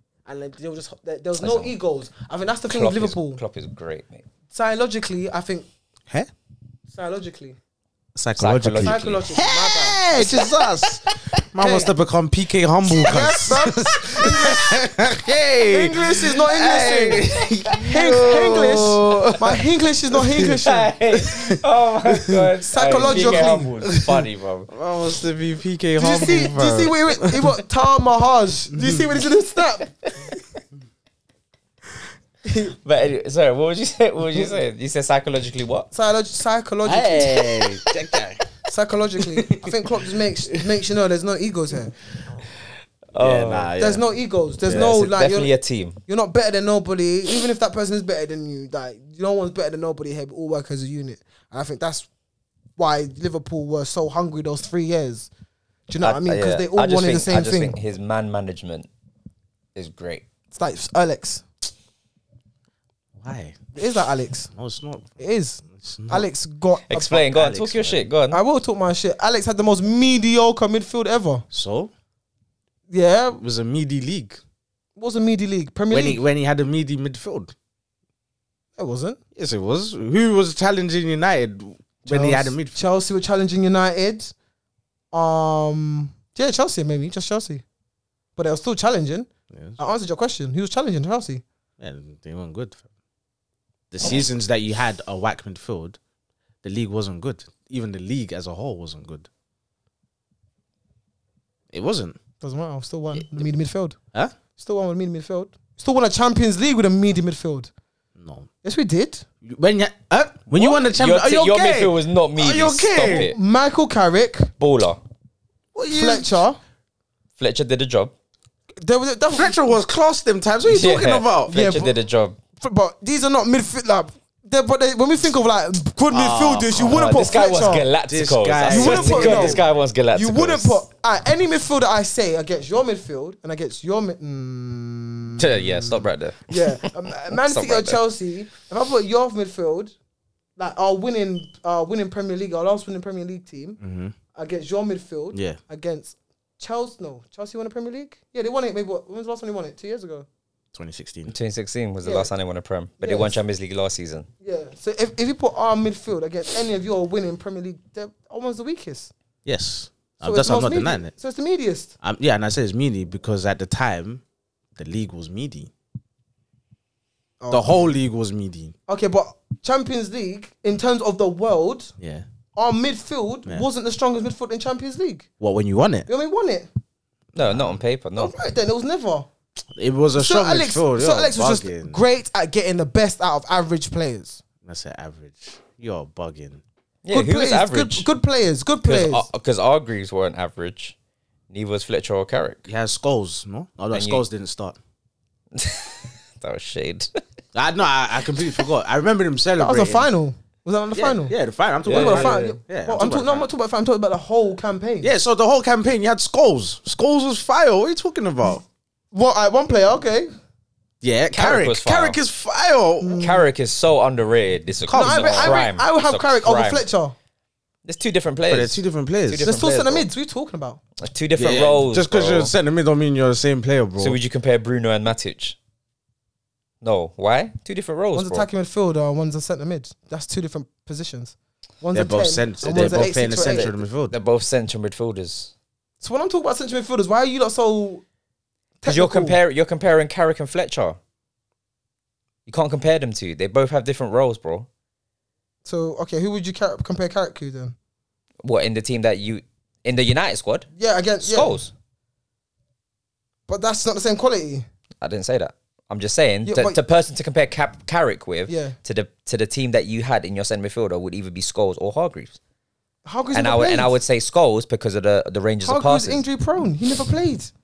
and like, they were just there, there was no Listen. egos. I think that's the thing Klopp with Liverpool. Is, Klopp is great, mate. Psychologically, I think Huh? psychologically, Psychologically. Psychologically. psychologically. my bad. Hey, it's just us. Man wants to become PK humble. Yes, cuz. bro. hey. English is not English. Hey. Hey. English. My English is not English. oh my god! Psychologically. funny, bro. Man wants to be PK Do you humble. see? Do you see bro. where he went? He got Tal Mahaj. Do you see when he's in the snap? But anyway, sorry, what would you say? What would you say? You said psychologically what? Psycholog- psychologically, Hey, check that. psychologically, I think Klopp just makes makes you know there's no egos here. Oh, There's no egos. There's yeah, no it's like definitely you're, a team. you're not better than nobody. Even if that person is better than you, like no one's better than nobody here. But all work as a unit, and I think that's why Liverpool were so hungry those three years. Do you know what I mean? Because yeah. they all I just wanted the think- I same just thing. think his man management is great. It's like Alex. Why? It is like Alex. No, it's not. It is. Alex got. a- Explain. Go on. Alex, Talk your man. shit. Go on. I will talk my shit. Alex had the most mediocre midfield ever. So Yeah, it was a midi league it was a midi league, Premier when League. he when he had a midi midfield. it wasn't. Yes, it was. Who was challenging United when he had a Chelsea- midfield? Chelsea were challenging United. Um, yeah, Chelsea maybe just Chelsea, but they were still challenging. Yes. I answered your question. He was challenging Chelsea. Man, they weren't good. fam. The seasons that you had a whack midfield, the league wasn't good. Even the league as a whole wasn't good. It wasn't. Doesn't matter. Still won the midi midfield. Huh? Still won with midi midfield. Still won a Champions League with a midi midfield. No. Yes, we did. When you huh? when you won the your, champion, are t- you your okay? midfield was not me. Are you Stop okay? it. Michael Carrick, Baller. What you- Fletcher. Fletcher did the job. There was that, Fletcher was class them times. What are you talking Yeah, about? Yeah, Fletcher but- did the job. but these are not midfield. Like, they're- but they, when we think of like good midfielders, you wouldn't Oh, put this guy Fletcher. wants Galacticos. This guy- I You swear wouldn't to put- God, no. This guy wants Galacticos. You wouldn't put uh, any midfielder I say against your midfield and against your mid. Mm, T- Yeah, stop right there. yeah, um, uh, Man Stop City or right there. Chelsea. If I put your midfield, like our winning, our winning Premier League, our last winning Premier League team against your midfield. Mm-hmm. Yeah. Against Chelsea, no, Chelsea won the Premier League. Yeah, they won it. Maybe what, when was the last time they won it? Two years ago. 2016. 2016 was the Yeah. last time they won a Prem, but they won Yes. Champions League last season. Yeah. So if, if you put our midfield against any of your winning Premier League, they're almost the weakest. Yes. So Um, that's it's I'm most not medi- denying it. So it's the mediest. Um, yeah, and I say it's meaty because at the time, the league was meaty. Oh. The whole league was meaty. Okay, but Champions League in terms of the world. Yeah. our midfield Yeah. wasn't the strongest midfield in Champions League. What when you won it? We only won it. No, not on paper. No. Right then, it was never. It was a So strong Alex, midfield. so You're Alex was just bugging. great at getting the best out of average players. That's an average. You're bugging. Yeah, good who was players, average? Good, good players, good players. Because our Greaves weren't average. Neither was Fletcher or Carrick. He has skulls, no? Oh, no, And you- skulls didn't start. That was shade. I no, I, I completely forgot. I remember him that celebrating. was the final. Was that on the Yeah, final? Yeah, the final. I'm talking Yeah, Well, about yeah, the the final- final. Yeah, well, I'm, talking. about the No, I'm final. not talking about. the final, I'm talking about the whole campaign. Yeah, so the whole campaign, you had skulls. Skulls was fire. What are you talking about? Well, I one player. Okay. Yeah, Carrick. was Carrick, fire. is fire. Mm. Carrick is so underrated. It's a, No, it's I, a re- I, re- crime. I would It's have a Carrick over crime. Fletcher. There's two different But they're players. two different players. Two Two different- There's still players, centre bro. mids. What are you talking about? There's two different roles. Just because bro. you're a centre mid don't mean you're the same player, bro. So would you compare Bruno and Matic? No. Why? Two different roles. One's bro. attacking midfielder, one's a centre mid. That's two different positions. One's they're a both 10, cent- and They're one's an both 8, playing the 6 or 8. centre of the midfield. They're both central midfielders. So when I'm talking about central midfielders, why are you not so? Because you're technical? comparing you're comparing Carrick and Fletcher. You can't compare them to. They both have different roles, bro. So okay, who would you car- compare Carrick to then? What in the team that you in the United squad? Yeah, again, yeah, Scholes. but that's not the same quality. I didn't say that. I'm just saying Yeah, the, but- the person to compare Cap- Carrick with Yeah. to the to the team that you had in your centre midfielder would either be Scholes or Hargreaves. How good And I would, and I would say Scholes because of the the ranges How of passes. injury prone? He never played.